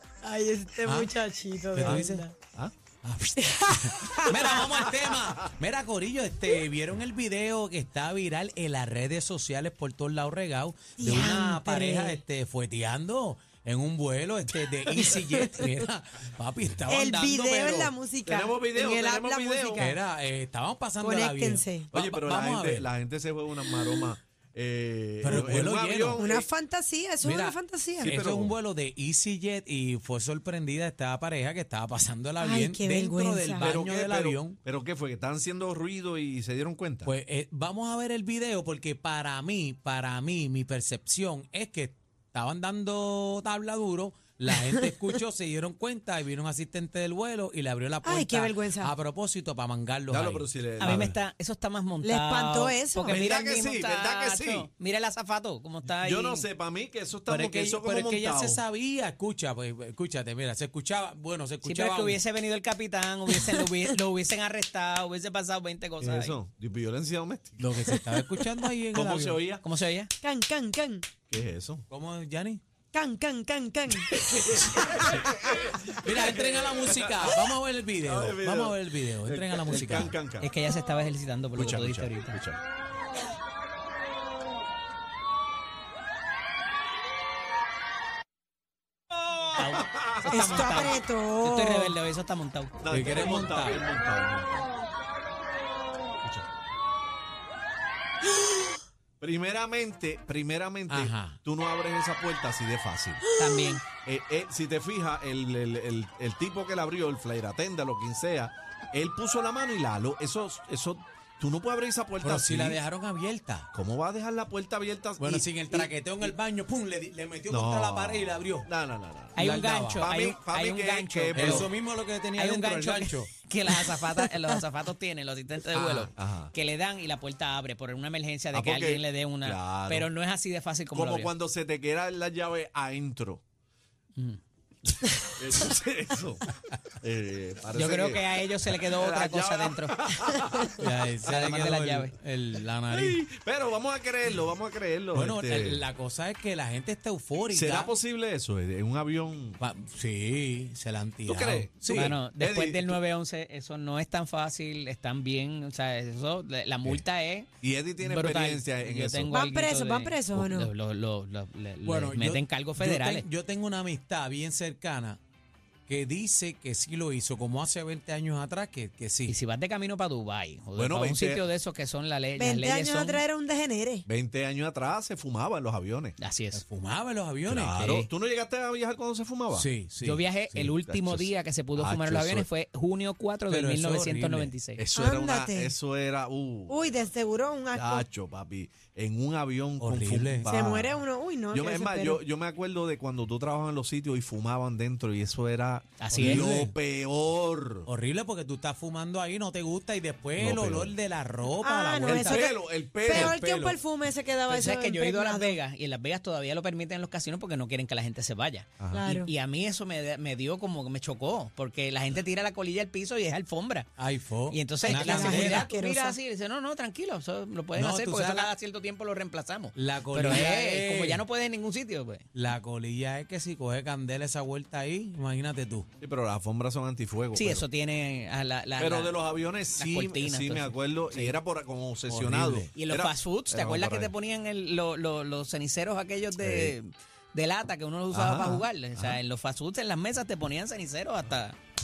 Ay, este muchachito. ¿Qué de tú verdad. dices? Ah, Mira, vamos al tema. Mira, Corillo, este, vieron el video que está viral en las redes sociales por todos lados regado de una Diantre. pareja este, fueteando en un vuelo este, de EasyJet. Mira, papi, estaban El dando, video pero- en la música. Tenemos video, En el app tenemos la video. música. Mira, eh, estaban pasando la vida. Conéctense. Oye, pero la vamos a gente, ver. la gente se fue una maroma. Eh, Pero el en vuelo un lleno. avión, Una eh, fantasía. Eso es Mira, una fantasía. Sí, pero- eso es un vuelo de EasyJet y fue sorprendida esta pareja que estaba pasándola Ay, bien qué dentro del vergüenza. baño ¿qué? del avión. eh, pero ¿qué fue? ¿Que estaban haciendo ruido y se dieron cuenta? Pues eh, vamos a ver el video porque para mí, para mí, mi percepción es que estaban dando tabla duro, la gente escuchó, se dieron cuenta y vino un asistente del vuelo y le abrió la puerta. Ay, qué vergüenza. A propósito, para mangarlos Dalo, ahí. pero si le- A mí me dale. está, eso está más montado. Le espantó eso. Porque mira ¿Verdad que el mismo sí? ¿Verdad que tacho. sí? Mira el azafato, cómo está ahí. Yo no sé, para mí que eso está Pero es como que que, eso como pero es que ya montado. se sabía, escucha, pues, escúchate, mira, se escuchaba, bueno, se Si escuchaba. que un- hubiese venido el capitán, hubiese, lo, hubiese, lo hubiesen arrestado, hubiese pasado 20 ¿Qué es cosas. ahí. eso? ¿De ¿Violencia doméstica? Lo que se estaba escuchando ahí en el ¿Cómo avión. se oía? ¿Cómo se oía? Can, can, can. ¿Qué es eso? ¿Cómo, Yanni? Can, can, can, can. Mira, entren a la música. Vamos a ver el video. Ay, mira. Vamos a ver el video. Entren a la El música. can, can, can. Es que ella se estaba ejercitando por lo que Escucha, tú dijiste escucha, ahorita. escucha. Eso está Esto montado. Yo apretó. estoy rebelde hoy, eso está montado. No, ¿Qué es que quieres es montado, montar? es montado. Escucha. Primeramente, primeramente, Ajá. tú no abres esa puerta así de fácil. También. Eh, eh, si te fijas, el, el- el- el tipo que la abrió, el flight attendant, lo quien sea, él puso la mano y la aló. Eso, eso, tú no puedes abrir esa puerta Pero así. si la dejaron abierta. ¿Cómo va a dejar la puerta abierta? Bueno, y- sin el y- traqueteo en el baño, pum, le, di- le metió No. contra la pared y la abrió. No, no, no. no. Hay La un daba. gancho, Pa' hay, mí- un- pa' mí hay un que- gancho. que- pero- Eso mismo es lo que tenía hay un dentro gancho el gancho. que, que las azafatas, los azafatos tienen, los asistentes de Ajá, vuelo, Ah, ajá. que le dan y la puerta abre por una emergencia de Ah, que porque- alguien le dé una. claro. Pero no es así de fácil como, Como lo abrió. cuando se te queda la llave adentro. Mm. eso es eso. Eh, parece Yo creo que a ellos se le quedó La otra cosa llave- dentro. Ya, ahí se le Además de quedó la el- llave. el- la nariz. Ay, Pero vamos a creerlo, vamos a creerlo. Bueno, este. el- la cosa es que la gente está eufórica. ¿Será posible eso? En un avión. Pa- Sí, se la han tirado. crees? Sí. Bueno, después Eddie, del tú- 9-11, eso no es tan fácil, están bien, o sea, eso, la la multa es... Y Eddie tiene brutal. experiencia en Yo eso. tengo ¿Van alguito presos, de- van presos o no? lo- lo- lo- lo- le- le yo- meten cargos yo federales. ten- Yo, tengo una amistad bien cercana que dice que sí lo hizo, como hace 20 años atrás, que, que sí. Y si vas de camino para Dubái, o de- Bueno, para un 20 sitio de esos que son la ley, las 20 leyes años son... atrás era un degenere. 20 años atrás se fumaba en los aviones. Así Se es. fumaba en los aviones. Claro. Sí. ¿Tú no llegaste a viajar cuando se fumaba? Sí, sí. eh. Yo viajé sí, el último tacho, día que se pudo tacho, fumar en los eso aviones es- fue junio 4 de Pero eso es 1996. Eso era una. Ándate. Eso era. Uh, Uy, de seguro un asco. tacho, papi. En un avión con Horrible. fumaba. Se muere uno. Uy, no. Yo qué me, es más, desespero. yo, yo me acuerdo de cuando tú trabajabas en los sitios y fumaban dentro y eso era era Así es. lo peor. Horrible porque tú estás fumando ahí, no te gusta y después el No, peor. olor de la ropa, Ah, la no, vuelta. el, eso pelo, el pelo, Peor el que un pelo. perfume se quedaba Pero eso. sabes que yo he ido a Las impregnado. Vegas y en Las Vegas todavía lo permiten en los casinos porque no quieren que la gente se vaya. Ajá. Claro. Y, y a mí eso me, da- me dio como que me chocó porque la gente tira la colilla al piso y es alfombra. Ay, fo. Y entonces Ah, Una la cajera. seguridad cajera. tú miras Asquerosa. así y dice, no, no, tranquilo, eso lo pueden No, hacer tú porque eso sabes la- cada cierto tiempo lo reemplazamos. La Pero colilla eh, es- como ya no puedes en ningún sitio, pues. La colilla es que si coge candela esa vuelta ahí, imagínate tú. Sí, pero las alfombras son antifuego. Sí, pero- eso tiene a la, la- Pero la- de los aviones las sí, cortinas, sí me entonces. acuerdo. Y era por, como obsesionado. Horrible. Y en los Era- fast foods, ¿te era acuerdas que para te ponían el- lo- lo- los ceniceros aquellos de, de lata que uno los usaba Ajá, para jugar? O sea, en los fast foods, en las mesas te ponían ceniceros hasta